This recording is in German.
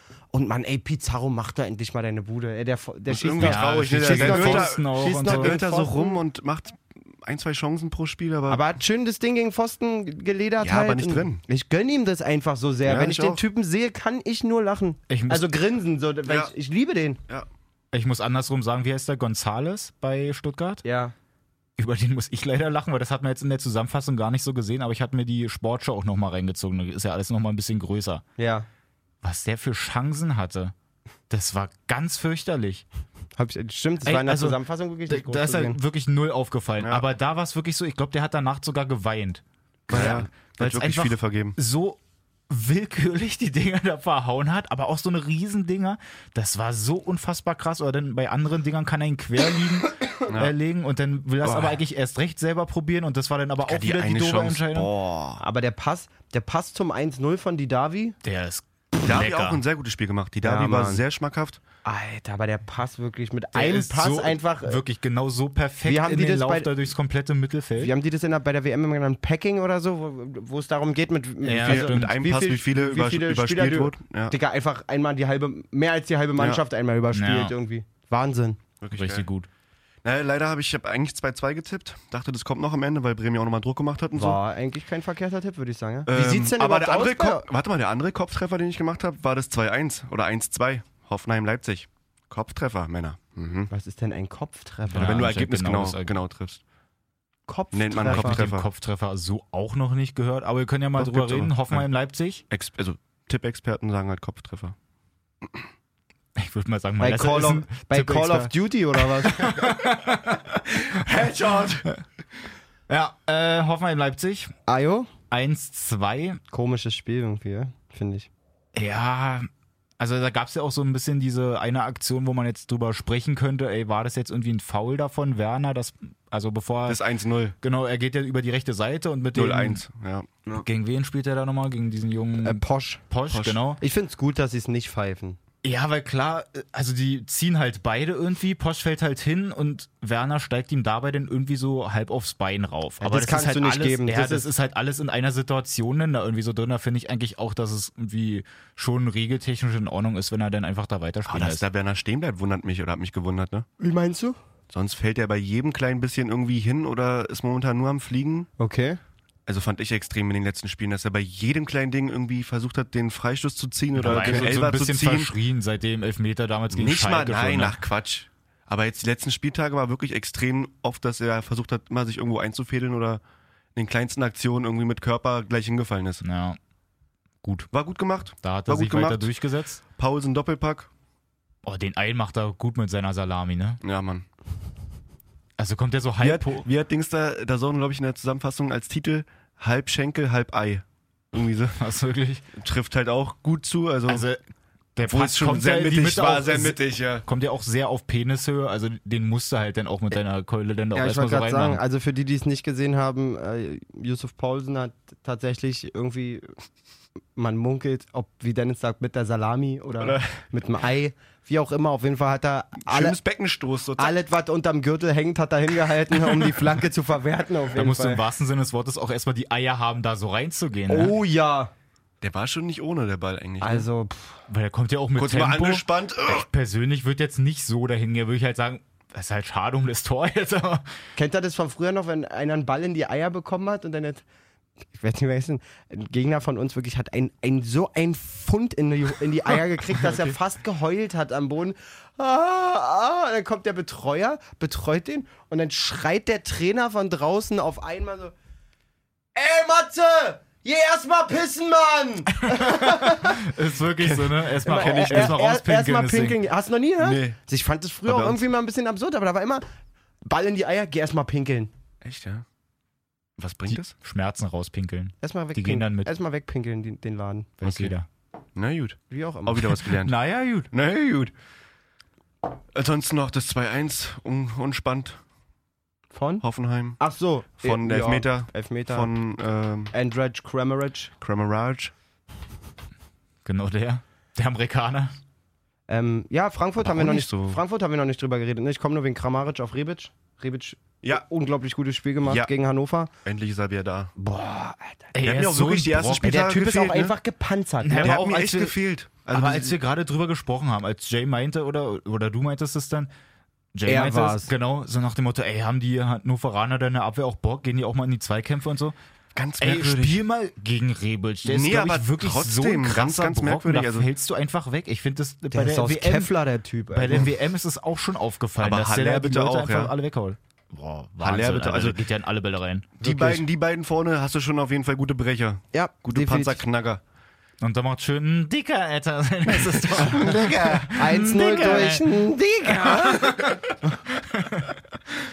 Und Mann, ey, Pizarro, mach da endlich mal deine Bude. Ey, der, der schießt irgendwie da, traurig, ne? ja, Der schießt nach schießt noch Sven gegen- Hütter Pfosten auch schießt und noch so. gegen- irrt da so Pfosten. rum und macht ein, zwei Chancen pro Spiel, aber, Aber hat schön das Ding gegen Pfosten geledert Ja, halt. aber nicht Und drin. Ich gönne ihm das einfach so sehr. Ja, wenn ich ich den auch. Typen sehe, kann ich nur lachen. Ich muss- also grinsen. So, weil Ja. ich, ich liebe den. Ich muss andersrum sagen, wie heißt der? Gonzales bei Stuttgart? Ja. Über den muss ich leider lachen, weil das hat man jetzt in der Zusammenfassung gar nicht so gesehen, aber ich hatte mir die Sportschau auch nochmal reingezogen. Da ist ja alles nochmal ein bisschen größer. Ja. Was der für Chancen hatte, das war ganz fürchterlich. Hab ich, stimmt, das Ey, war in der also, Zusammenfassung wirklich Da, nicht groß da ist zu sehen. halt wirklich null aufgefallen. Ja. Aber da war es wirklich so, ich glaube, der hat danach sogar geweint. ja, ja, weil hat es wirklich einfach- viele vergeben. so willkürlich die Dinger da verhauen hat, aber auch so eine Riesendinger, das war so unfassbar krass. Oder dann bei anderen Dingern kann er ihn quer liegen. äh, legen und dann will das aber eigentlich erst recht selber probieren und das war dann aber auch wieder die doofe Entscheidung. Boah. Aber der Pass, der Pass zum 1-0 von Didavi, Der ist Da habe ich auch ein sehr gutes Spiel gemacht. Die Derby Ja, war Mann. sehr schmackhaft. Alter, aber der Pass wirklich mit Der einem ist Pass so, einfach. äh, Wirklich genau so perfekt Wie haben in die den das Lauf bei- da durchs komplette Mittelfeld. Wie haben die das in der, bei der WM immer genannt? Packing oder so, wo, wo es darum geht, mit, mit, Ja, also stimmt. Mit einem Pass, wie viele, über, Spieler überspielt du- wurden. Ja, Digga, einfach einmal die halbe, mehr als die halbe Mannschaft einmal überspielt Ja. irgendwie. Wahnsinn. wirklich Richtig geil. gut. Naja, leider habe ich, ich hab eigentlich 2-2 getippt. Dachte, das kommt noch am Ende, weil Bremen ja auch nochmal Druck gemacht hat und so. War eigentlich kein verkehrter Tipp, würde ich sagen. Ja? Wie Ähm, sieht's denn aber überhaupt der andere aus? bei- Kopf, Warte mal, der andere Kopftreffer, den ich gemacht habe, war das 2-1 oder 1-2. Hoffenheim-Leipzig. Kopftreffer, Männer. Mhm. Was ist denn ein Kopftreffer? Oder Ja, wenn du ich hab Ergebnis genau genau, das genau, Ergebnis. triffst. Kopftreffer. Nennt man Ich habe den Kopftreffer. Kopftreffer so auch noch nicht gehört, aber wir können ja mal Doch, drüber gibt's reden. aber. Hoffenheim, Leipzig. Ex also Tippexperten sagen halt Kopftreffer. Ich würde mal sagen, Bei, Malessa Call ist of, ein bei Tippexperte. Call of Duty oder was? Headshot! Ja, äh, Hoffenheim, Leipzig. Ajo? 1-2. Komisches Spiel irgendwie, ja? finde ich. Ja, also da gab es ja auch so ein bisschen diese eine Aktion, wo man jetzt drüber sprechen könnte, ey, war das jetzt irgendwie ein Foul davon, Werner, das, also bevor, Das ist 1-0. genau, er geht ja über die rechte Seite und mit dem, 0-1. Ja. gegen wen spielt er da nochmal? Gegen diesen jungen Äh, Posch. Posch, Posch. genau. Ich finde es gut, dass sie es nicht pfeifen. Ja, weil klar, äh, also die ziehen halt beide irgendwie, Posch fällt halt hin und Werner steigt ihm dabei dann irgendwie so halb aufs Bein rauf. Aber das das, kannst ist halt du nicht alles, geben. Ja, Das das, ist- ist halt alles in einer Situation denn da irgendwie so drin. Da finde ich eigentlich auch, dass es irgendwie schon regeltechnisch in Ordnung ist, wenn er dann einfach da Aber weiterspielt. dass da Werner stehen bleibt, wundert mich oder hat mich gewundert, ne? Wie meinst du? Sonst fällt er bei jedem kleinen bisschen irgendwie hin oder ist momentan nur am Fliegen. Okay. Also fand ich extrem in den letzten Spielen, dass er bei jedem kleinen Ding irgendwie versucht hat, den Freistoß zu ziehen Da oder war den er so ein Elfer zu bisschen ziehen. verschrien, seitdem Elfmeter damals gegen Nicht mal, Schalke schon, nein, ne? ach Quatsch. Aber jetzt die letzten Spieltage war wirklich extrem oft, dass er versucht hat, mal sich irgendwo einzufädeln oder in den kleinsten Aktionen irgendwie mit Körper gleich hingefallen ist. Ja, gut. War gut gemacht. Da hat er War gut sich weiter gemacht. durchgesetzt. Paulsen Doppelpack. Oh, den einen macht er gut mit seiner Salami, ne? Ja, Mann. Also kommt er so Wie halb hat, hoch. wie hat Dings da, da so, glaube ich, in der Zusammenfassung als Titel halb Schenkel, halb Ei. Irgendwie so. Was wirklich? Trifft halt auch gut zu. Also, Also, der wo Pass es schon kommt ja sehr in die mittig Mitte war, auf- sehr mittig, ja. kommt ja auch sehr auf Penishöhe, also den musst du halt dann auch mit deiner Keule dann auch Ja, ich erstmal wollte so gerade reinmachen. sagen, also für die, die es nicht gesehen haben, äh, Yusuf Paulsen hat tatsächlich irgendwie, man munkelt, ob, wie Dennis sagt, mit der Salami oder, Oder- mit dem Ei, wie auch immer, auf jeden Fall hat er alle, Schönes Beckenstoß so. alles, was unterm Gürtel hängt, hat er hingehalten, um die Flanke zu verwerten auf da jeden musst du im Fall. wahrsten Sinne des Wortes auch erstmal die Eier haben, da so reinzugehen. Ne? Oh ja, Der war schon nicht ohne, der Ball eigentlich. ne? also pff, Weil der kommt ja auch mit Kurz mal Tempo. angespannt. Oh. ich persönlich würde jetzt nicht so dahin gehen, würde ich halt sagen, das ist halt schade um das Tor jetzt. Aber kennt ihr das von früher noch, wenn einer einen Ball in die Eier bekommen hat und dann jetzt, ich weiß nicht mehr, ist ein Gegner von uns wirklich hat ein, ein, so ein Pfund in die, in die Eier gekriegt, dass er fast geheult hat am Boden. Ah, ah, und dann kommt der Betreuer, betreut den und dann schreit der Trainer von draußen auf einmal so: Ey Matze, geh erstmal pissen, Mann! ist wirklich so, ne? Erstmal Äh, erstmal äh, erst- rauspinkeln. erstmal das Ding. pinkeln. Hast du noch nie gehört? Also Nee. Ich fand das früher Aber auch irgendwie mal ein bisschen absurd, aber da war immer Ball in die Eier, geh erstmal pinkeln. Echt, ja? Was Die bringt das? Schmerzen rauspinkeln. Erstmal gehen wegpinkeln. dann mit. Erstmal wegpinkeln den, den Laden. Weiß Okay. jeder. Na gut. Wie auch immer. Auch wieder was gelernt. Naja, gut. Na gut. Ansonsten noch das 2-1, un unspannend. Von? Hoffenheim. Ach so. Von Ja, Elfmeter. Elfmeter. Von Von ähm, Andrej Kramaric. Kramaraj. Genau der. Der Amerikaner. Ähm, ja, Frankfurt haben, wir auch noch nicht, nicht so. Frankfurt haben wir noch nicht drüber geredet. ne? Ich komme nur wegen Kramaric auf Rebic. Rebic, Ja. unglaublich gutes Spiel gemacht Ja. gegen Hannover. Endlich ist er wieder da. Boah, Alter. Ey, Der hat er mir ist auch wirklich ein die ersten Brocken. Ey, der Spieltage Typ ist auch gefehlt, ne? einfach gepanzert. Ja, Ne? Aber Der hat auch mir als echt wir- gefehlt. Also aber die- als wir gerade drüber gesprochen haben, als Jay meinte oder, oder du meintest es dann, Jay Er meinte war's. es, genau, so nach dem Motto, ey, haben die Hannoveraner da in der Abwehr auch Bock, gehen die auch mal in die Zweikämpfe und so? ganz Ey, merkwürdig. spiel mal gegen Rebic. Der Nee, ist, glaub aber ich, wirklich so trotzdem, ein ganz, krasser ganz Brocken, merkwürdig, da also- fällst du einfach weg. Ich finde das bei Der der ist aus WM, Kevlar, der Typ. bei Alter. der WM ist es auch schon aufgefallen, Aber dass Haller der da die bitte Leute auch, einfach ja. alle weghaut. Boah, Haller Wahnsinn, bitte, Alter, also- also geht ja in alle Bälle rein. die, beiden, die beiden vorne hast du schon auf jeden Fall gute Brecher. ja, Gute definitiv. Panzerknacker. Und da macht schön ein dicker, Alter. sein erstes Tor. 1-0 Digga, durch. n Digga. Das